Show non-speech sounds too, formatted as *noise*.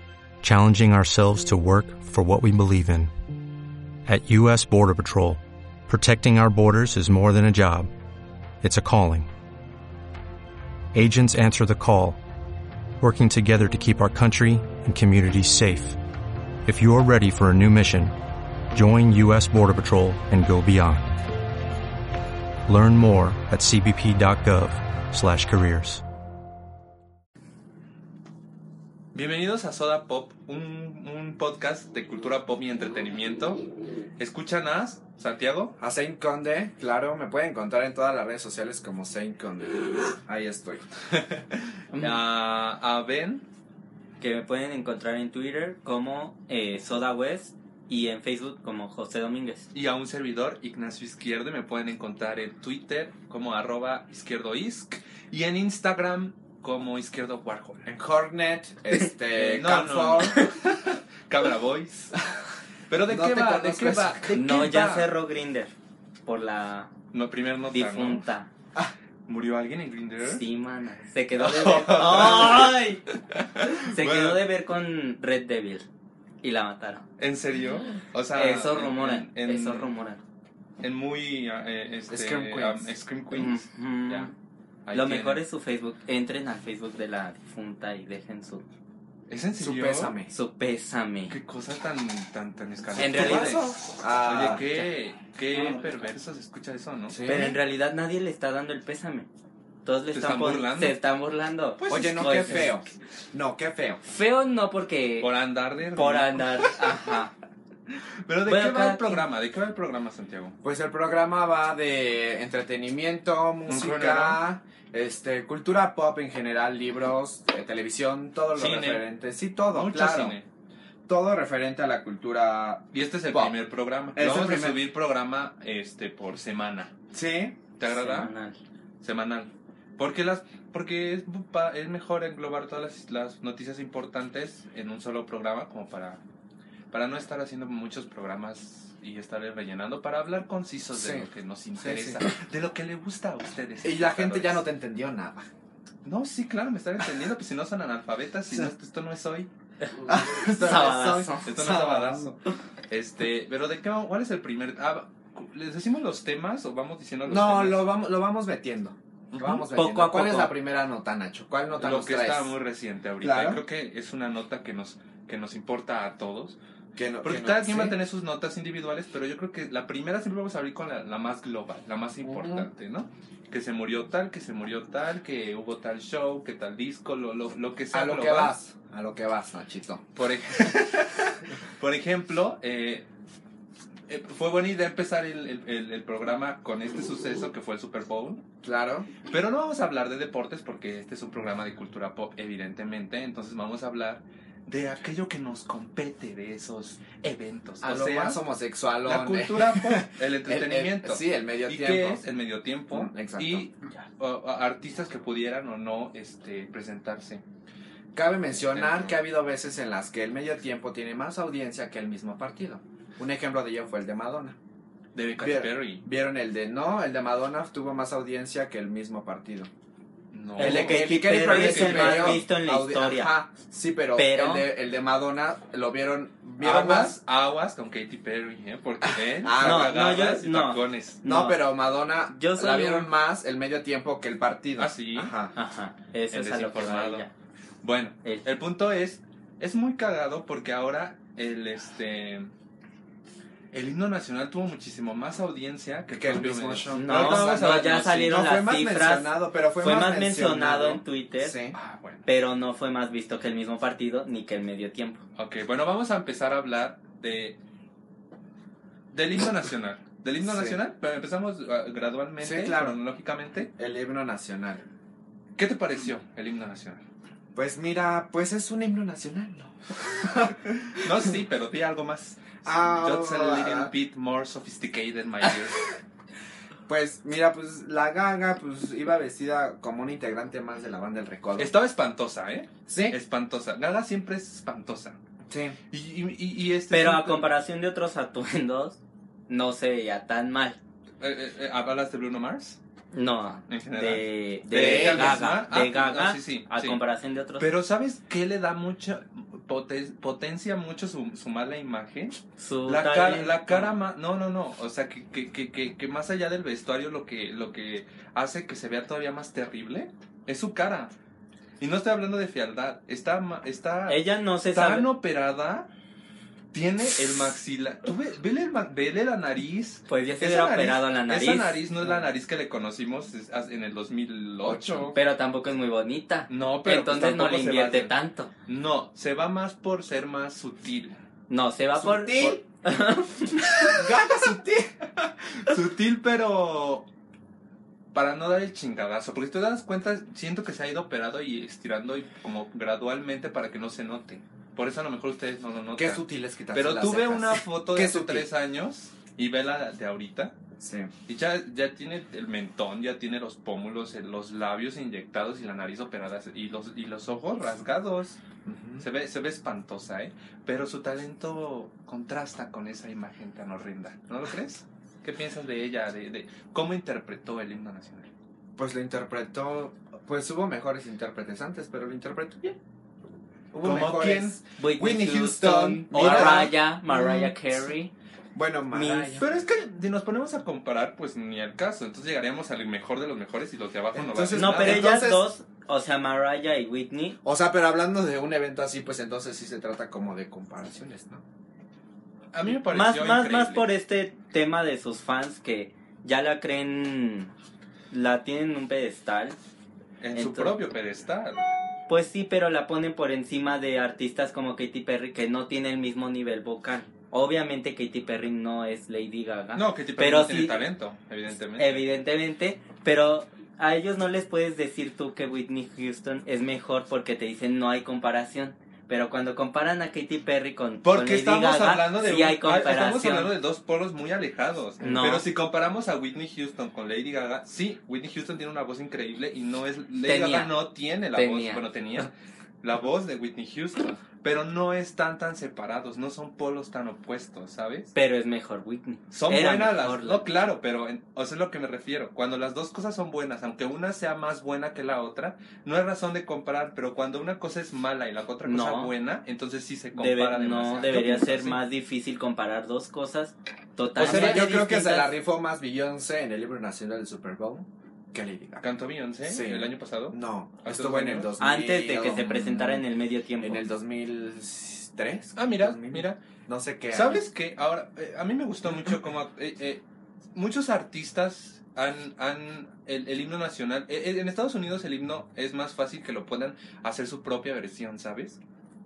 challenging ourselves to work for what we believe in. At U.S. Border Patrol, protecting our borders is more than a job, it's a calling. Agents answer the call, working together to keep our country and communities safe. If you're ready for a new mission, join U.S. Border Patrol and go beyond. Learn more at cbp.gov slash careers. Bienvenidos a Soda Pop, un, un podcast de cultura pop y entretenimiento. Escuchan a Santiago. A Saint Conde, claro, me pueden encontrar en todas las redes sociales como Saint Conde. Ahí estoy. a, a Ben. que me pueden encontrar en Twitter como eh, Soda West y en Facebook como José Domínguez. Y a un servidor, Ignacio Izquierdo, y me pueden encontrar en Twitter como arroba izquierdoisc y en Instagram como izquierdo Warhol. En Hornet, este, *laughs* No, Camfor. Cabra *laughs* Boys. Pero ¿de No qué te va? ¿De conozco qué eso. va? ¿De No, qué ya va? cerró Grinder por la No, primer nota, ¿no? ¿Eh? difunta. ¿Murió alguien en Grindr? Sí, mana. Se quedó *laughs* de ver. ¡Ay! Se Bueno. quedó de ver con Red Devil y la mataron. ¿En serio? O sea, eso Ah, en- rumoran, en- en- eso rumoran. En muy. eh, este, Scream Queens. um, Scream Queens. Ujú. Ya. Ahí Lo tienen. mejor es su Facebook. Entren al Facebook de la difunta y dejen su, ¿Es en Su serio? pésame. su pésame. Qué cosa tan, tan, tan escalofriante. En realidad- Oye, Ah, qué, qué perverso se escucha eso, ¿no? sí. Pero en realidad nadie le está dando el pésame. Todos le ¿Eh? Se están, están pon- burlando. Se están burlando. Pues Oye, no, qué Pues- feo. No, qué feo. Feo no porque Por por, andar de. andar, ajá. Pero ¿de Bueno, qué va cada el quien. programa? ¿De qué va el programa, Santiago? Pues el programa va de entretenimiento, música, este, cultura pop en general, libros, eh, televisión, todo lo Cine. referente. Sí, todo, Mucho claro. cine. Todo referente a la cultura. Y este es el Pop. primer programa. Es el Vamos primer- a subir programa este, por semana. Sí. *laughs* ¿Te agrada? Semanal. Semanal. Porque, las, porque es, pa- es mejor englobar todas las, las noticias importantes en un solo programa, como para, para no estar haciendo muchos programas y estar rellenando, para hablar concisos Sí. de lo que nos interesa, de lo que le gusta a ustedes. Y la gente ya no espectadores. te entendió nada. No, sí, claro, me están entendiendo, pues si no son analfabetas, si no, esto no es hoy. *laughs* Sabadazo. Esto no es sabadazo. Este, pero ¿de qué va- ¿Cuál es el primer...? ah, ¿Les decimos los temas o vamos diciendo los No, temas? lo vamos, lo vamos metiendo. Lo Ujú. vamos Poco metiendo. a ¿Cuál poco. es la primera nota, Nacho? ¿Cuál nota lo nos que traes? está muy reciente ahorita. Claro. Y creo que es una nota que nos, que nos importa a todos. Que no- Porque que no- cada quien sí. va a tener sus notas individuales, pero yo creo que la primera siempre vamos a abrir con la, la más global, la más importante, ¿no? Que se murió tal, que se murió tal, que hubo tal show, que tal disco, lo, lo, lo que sea. A lo que global. vas, a lo que vas, Nachito. Por, ej- *laughs* Por ejemplo, eh, eh, fue buena idea empezar el, el- el- el programa con este suceso que fue el Super Bowl. Claro. Pero no vamos a hablar de deportes porque este es un programa de cultura pop, evidentemente. Entonces vamos a hablar de aquello que nos compete de esos eventos. A o lo sea, más homosexual. eh, la *laughs* *laughs* cultura pop, el entretenimiento. sí, el medio ¿Y tiempo. qué es? El medio tiempo. Mm, exacto. Y o- o artistas que pudieran o no este, presentarse. Cabe mencionar Exacto. que ha habido veces en las que el medio tiempo tiene más audiencia que el mismo partido. Un ejemplo de ello fue el de Madonna. De Katy Bien. Perry. ¿Vieron el de no? El de Madonna tuvo más audiencia que el mismo partido. No. El de Katy Katy Perry Perry es el superior más visto en la audi- historia. Ajá, sí, pero, Pero- El, de, el de Madonna lo vieron, vieron más Aguas, aguas con Katy Perry, ¿eh? Porque ven, Ah, no, no, no, yo- y no. tacones. No, No. pero Madonna Yo la soy vieron un- más el medio tiempo que el partido. ¿Ah, sí? Ajá. Ajá. Eso El es a lo que va desinformado. ella. Bueno, El- el punto es, es muy cagado porque ahora el este el himno nacional tuvo muchísimo más audiencia que, Que el propio mismo medio. show. pues, No, Ahorita vamos a no, ver ya los- salieron No, fue las más cifras. mencionado, pero fue, Fue más mencionado en Twitter, Sí. Ah, bueno. pero no fue más visto que el mismo partido ni que el medio tiempo. Ok, bueno, vamos a empezar a hablar de del himno nacional. Del himno Sí. nacional, pero empezamos ah, gradualmente, Sí, claro. cronológicamente. El himno nacional. ¿Qué te pareció el himno nacional? Pues mira, pues es un himno nacional, ¿no? No, sí, pero di algo más. Ah, Just a little ah. bit more sophisticated, my dear. Pues mira, pues la gaga pues iba vestida como un integrante más de la banda El Recodo. Estaba espantosa, ¿eh? Sí, Espantosa. Gaga siempre es espantosa. sí. Y, y- y- y este Pero es un- a comparación de otros atuendos, no se veía tan mal. Eh, eh, eh, ¿Hablas de Bruno Mars? No, En general. de, de, ¿De ella Gaga. misma? Ah, De Gaga, no, sí, sí, a sí. comparación de otros. Pero ¿sabes qué le da mucha poten- potencia mucho su, su mala imagen? su La, cara- talento- la cara ma- no, no, no, o sea, que, que, que, que, que más allá del vestuario lo que, lo que hace que se vea todavía más terrible es su cara. Y no estoy hablando de fialdad, está, ma- está Ella no se tan sabe. operada, tiene el maxilar, tú ve- vele, el ma- vele la nariz. Pues ya se Esa hubiera operado en la nariz. Esa nariz no es la nariz que le conocimos es- as- en el 2008. Pero tampoco es muy bonita. no, pero pues Entonces no tampoco le se va a invierte hacer. tanto. No, se va más por ser más sutil. No, se va por, Sutil. por- Gaga sutil. Sutil, pero para no dar el chingadazo. Porque si te das cuenta, siento que se ha ido operado y estirando y como gradualmente para que no se note. Por eso a lo mejor ustedes no lo notan. Qué sutil es quitarse pero las tú ve cejas. una foto de Qué hace sutil. tres años y ve la de ahorita. Sí. Y ya, ya tiene el mentón, ya tiene los pómulos, eh, los labios inyectados y la nariz operada y los, y los ojos rasgados. Se ve, se ve espantosa, ¿eh? Pero su talento contrasta con esa imagen tan horrenda, ¿no lo crees? ¿Qué piensas de ella, de, de cómo interpretó el himno nacional? Pues lo interpretó. Pues hubo mejores intérpretes antes, pero lo interpretó bien. Hubo ¿Como mejores. Whitney Whitney Houston, Houston, Ora. Mariah, Mm. Mariah Carey. Bueno, Mis- Mariah. Pero es que si nos ponemos a comparar, pues ni al caso. Entonces llegaríamos al mejor de los mejores y los de abajo no van a Entonces, ser No, nada. pero entonces- ellas dos, o sea, Mariah y Whitney, O sea, pero hablando de un evento así, pues entonces sí se trata como de comparaciones, ¿no? A mí me pareció más, más, más increíble. por este tema de sus fans que ya la creen, la tienen en un pedestal. En su Entonces- propio pedestal. Pues sí, pero la ponen por encima de artistas como Katy Perry que no tiene el mismo nivel vocal. Obviamente Katy Perry no es Lady Gaga. No, que tipo Pero no tiene sí- Eh, talento, evidentemente. Evidentemente, pero a ellos no les puedes decir tú que Whitney Houston es mejor porque te dicen no hay comparación. Pero cuando comparan a Katy Perry con, con Porque Lady estamos Gaga, hablando de sí un- ah, hay estamos comparación. hablando de dos polos muy alejados. No. Pero si comparamos a Whitney Houston con Lady Gaga, sí, Whitney Houston tiene una voz increíble y no es Lady Tenía. Gaga no tiene la Tenía. voz, bueno, *laughs* tenía la voz de Whitney Houston, pero no están tan separados, no son polos tan opuestos, ¿sabes? Pero es mejor Whitney. Son Era buenas mejor las, la- no claro, pero en- o sea, es lo que me refiero. Cuando las dos cosas son buenas, aunque una sea más buena que la otra, no hay razón de comparar. Pero cuando una cosa es mala y la otra cosa No. buena, entonces sí se Debe- compara demasiado. no, ¿Qué debería opinas? ser Sí. más difícil comparar dos cosas O totalmente sea, yo creo que se la distintas. rifó más Beyoncé en el libro nacional del Super Bowl que Lady Gaga. ¿Cantó Beyoncé Sí. Mm, el año pasado? No, ¿Hace estuvo dos en el años? 2000. Antes de que se presentara en el medio tiempo. En el 2003. Ah, mira, 2000, mira. No sé qué. año. ¿Sabes qué? Ahora, eh, a mí me gustó mucho cómo... eh, eh, muchos artistas han... han el, el himno nacional... eh, eh, en Estados Unidos el himno es más fácil que lo puedan hacer su propia versión, ¿sabes?